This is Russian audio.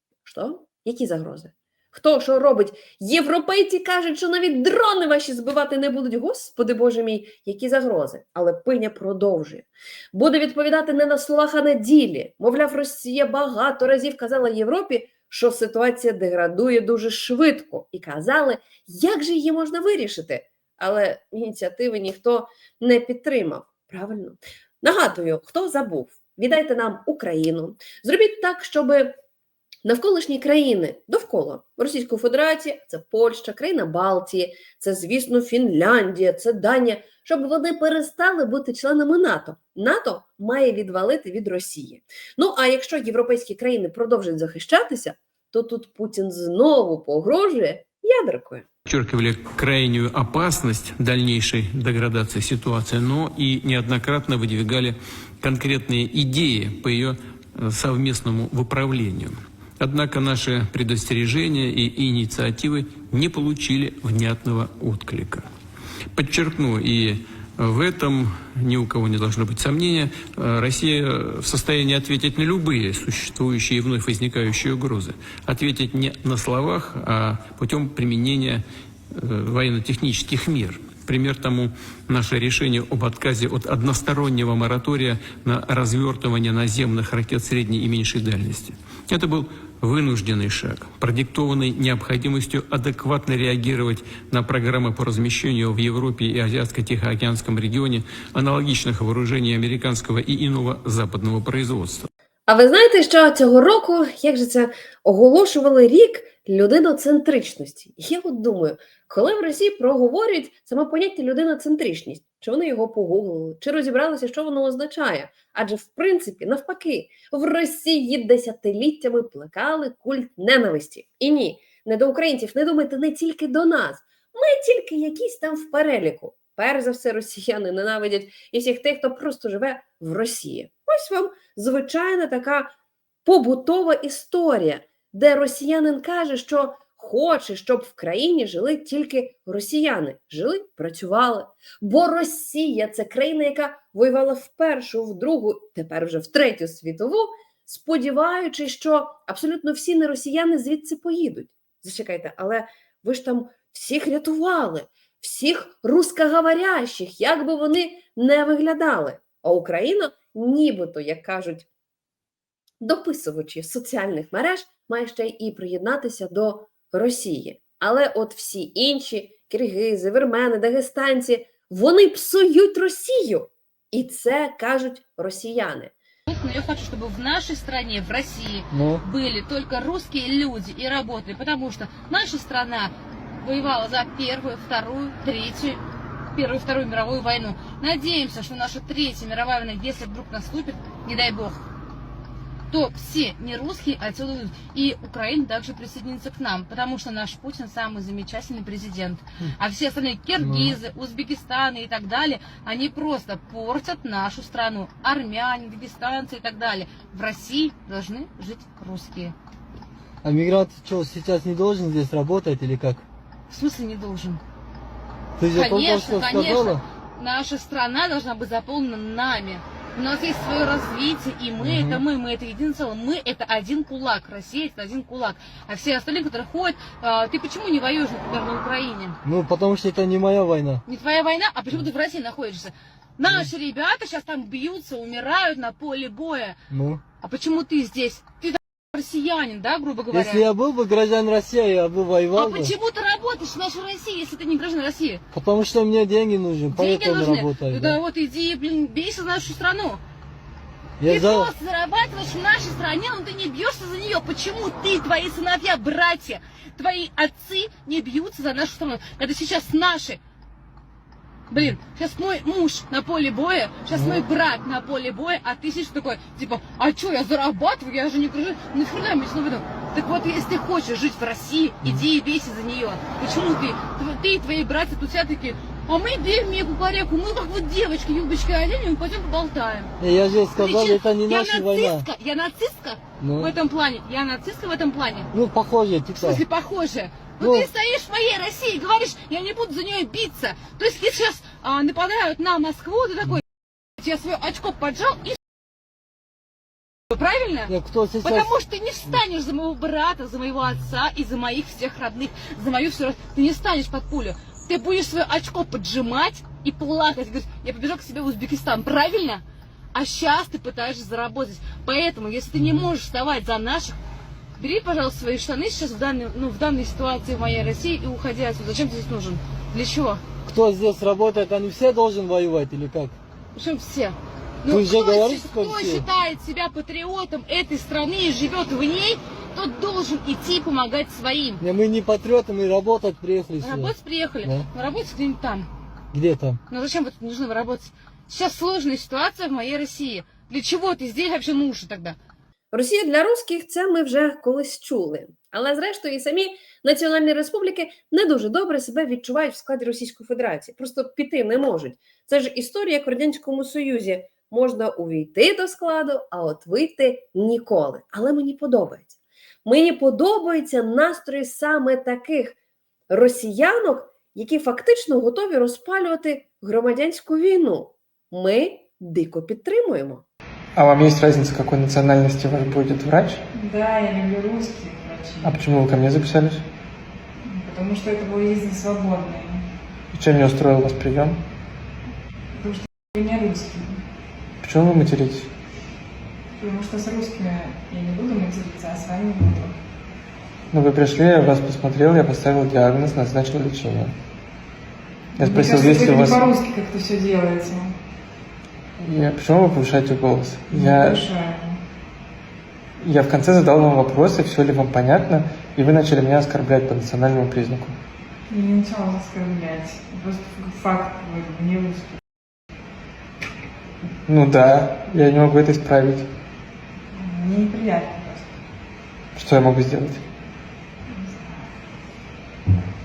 що? Які загрози? Хто що робить? Європейці кажуть, що навіть дрони ваші збивати не будуть. Господи Боже мій, які загрози. Але пиня продовжує. Буде відповідати не на словах, а на ділі. Мовляв, Росія багато разів казала Європі, що ситуація деградує дуже швидко, і казали, як же її можна вирішити. Але ініціативи ніхто не підтримав. Правильно. Нагадую, хто забув, віддайте нам Україну. Зробіть так, щоб навколишні країни довкола Російської Федерації, це Польща, країна Балтії, це, звісно, Фінляндія, це Данія, щоб вони перестали бути членами НАТО. НАТО має відвалити від Росії. Ну а якщо європейські країни продовжать захищатися, то тут Путін знову погрожує ядеркою. подчеркивали крайнюю опасность дальнейшей деградации ситуации, но и неоднократно выдвигали конкретные идеи по ее э, совместному выправлению. Однако наши предостережения и инициативы не получили внятного отклика. Подчеркну, и в этом ни у кого не должно быть сомнения, э, Россия в состоянии ответить на любые существующие и вновь возникающие угрозы. Ответить не на словах, а путем применения э, военно-технических мер. Пример тому наше решение об отказе от одностороннего моратория на развертывание наземных ракет средней и меньшей дальности. Это был Вынужденный шаг, продиктованный необходимостью адекватно реагировать на программы по размещению в Европе и Азиатско-Тихоокеанском регионе аналогичных вооружений американского и иного западного производства. А ви знаєте, що цього року, як же це оголошували рік людиноцентричності? Я от думаю, коли в Росії проговорюють саме поняття людиноцентричність, чи вони його погуглили, чи розібралися, що воно означає? Адже в принципі, навпаки, в Росії десятиліттями плекали культ ненависті. І ні, не до українців, не думайте не тільки до нас. Ми тільки якісь там в переліку. Перш за все, росіяни ненавидять і всіх тих, хто просто живе в Росії. Ось вам звичайна така побутова історія, де росіянин каже, що хоче, щоб в країні жили тільки росіяни, жили, працювали. Бо Росія це країна, яка воювала в першу, в другу, тепер вже в третю світову, сподіваючись, що абсолютно всі не росіяни звідси поїдуть. Зачекайте, але ви ж там всіх рятували, всіх рускоговорящих, як би вони не виглядали. А Україна, нібито, як кажуть, дописувачі соціальних мереж, має ще і приєднатися до Росії. Але от всі інші киргизи, вірмени, дагестанці, вони псують Росію. І це кажуть росіяни. Но я хочу, чтобы в нашей стране, в России, были только русские люди и работали, потому что наша страна воевала за первую, вторую, третью, первую вторую мировую войну. Надеемся, что наша третья мировая война, если вдруг наступит, не дай бог, то все не русские отсюда уйдут. И Украина также присоединится к нам, потому что наш Путин самый замечательный президент. А все остальные киргизы, Узбекистаны и так далее, они просто портят нашу страну. Армяне, дагестанцы и так далее. В России должны жить русские. А мигрант что, сейчас не должен здесь работать или как? В смысле не должен? Ты же только Конечно, что конечно. сказала? Наша страна должна быть заполнена нами. У нас есть свое развитие, и мы Мгм. это мы, мы это единое целое. Мы это один кулак, Россия это один кулак. А все остальные, которые ходят, а, ты почему не воюешь, например, на Украине? Ну, потому что это не моя война. Не твоя война, а почему ты в России находишься? Наши ребята сейчас там бьются, умирают на поле боя. Ну, А почему ты здесь? Ты россиянин, да, грубо говоря? если я был бы граждан России, я бы воевал А бы. почему ты работаешь в нашей России, если ты не гражданин России? Потому что мне деньги нужны, Деньги поэтому нужны. работаю. Ну да. да вот иди, блин, бейся за нашу страну. Я ты за... просто зарабатываешь в нашей стране, но ты не бьешься за нее. Почему ты, твои сыновья, братья, твои отцы не бьются за нашу страну? Это сейчас наши. Блин, сейчас мой муж на поле боя, сейчас мой брат на поле боя, а ты сидишь такой, типа, а что, я зарабатываю, я же не гражданин, ну хрена мне в этом. Так вот, если ты хочешь жить в России, иди и бейся за нее. Почему ты, ты и твои братья тут все такие, а мы бегаем мне кукареку, мы как вот девочки, юбочки оленя, мы пойдем поболтаем. Я же сказал, Причем это не я наша война. нацистка, я нацистка Ну. в этом плане, я нацистка в этом плане. Ну, похоже, В типа. смысле, похоже. Но Ну. ты стоишь в моей России и говоришь, я не буду за нее биться. То есть, если сейчас а, нападают на Москву, ты такой, я свое очко поджал и Правильно? Я кто сейчас... Потому что ты не встанешь за моего брата, за моего отца и за моих всех родных, за мою всю... Ты не станешь под пулю. Ты будешь свое очко поджимать и плакать. Говорить, я побежал к себе в Узбекистан. Правильно? А сейчас ты пытаешься заработать. Поэтому, если ты не можешь вставать за наших, бери, пожалуйста, свои штаны сейчас в данной, ну, в данной ситуации в моей России и уходи отсюда. Зачем ты здесь нужен? Для чего? Кто здесь работает, они все должны воевать или как? Причем все. Ну, Вы же кто, говорите, кто все. считает себя патриотом этой страны и живет в ней, тот должен идти помогать своим. Не, мы не патриоты, мы работать приехали сюда. Работать приехали, Да. но работать где-нибудь там. Где там? Ну зачем вы тут нужны работать? Сейчас сложная ситуация в моей России. Для чего ти здесь вообще нужен тогда? Росія для русських це ми вже колись чули. Але зрештою, і самі національні республіки не дуже добре себе відчувають в складі Російської Федерації. Просто піти не можуть. Це ж історія як в радянському Союзі. Можна увійти до складу, а от вийти ніколи. Але мені подобається. Мені подобаються настрої саме таких росіянок, які фактично готові розпалювати громадянську війну. Ми дико підтримуємо. А вам есть разница, какой национальности ваш будет врач? Да, я люблю русских врачей, А почему вы ко мне записались? потому что это была жизнь свободная. И чем не устроил вас прием? Потому что вы не русские. Почему вы материтесь? Потому что с русскими я не буду материться, а с вами буду. Ну, вы пришли, я вас посмотрел, я поставил диагноз, назначил лечение. Я Мне спросил, кажется, есть ли у вас... по-русски как-то все делаете. Я... Почему вы повышаете голос? Не Я... повышаю. я в конце задал вам вопросы, все ли вам понятно, и вы начали меня оскорблять по национальному признаку. Я не начала вас оскорблять. Просто факт говорю, не русский. Ну да, я не могу это исправить. Мне неприятно просто. Что я могу сделать?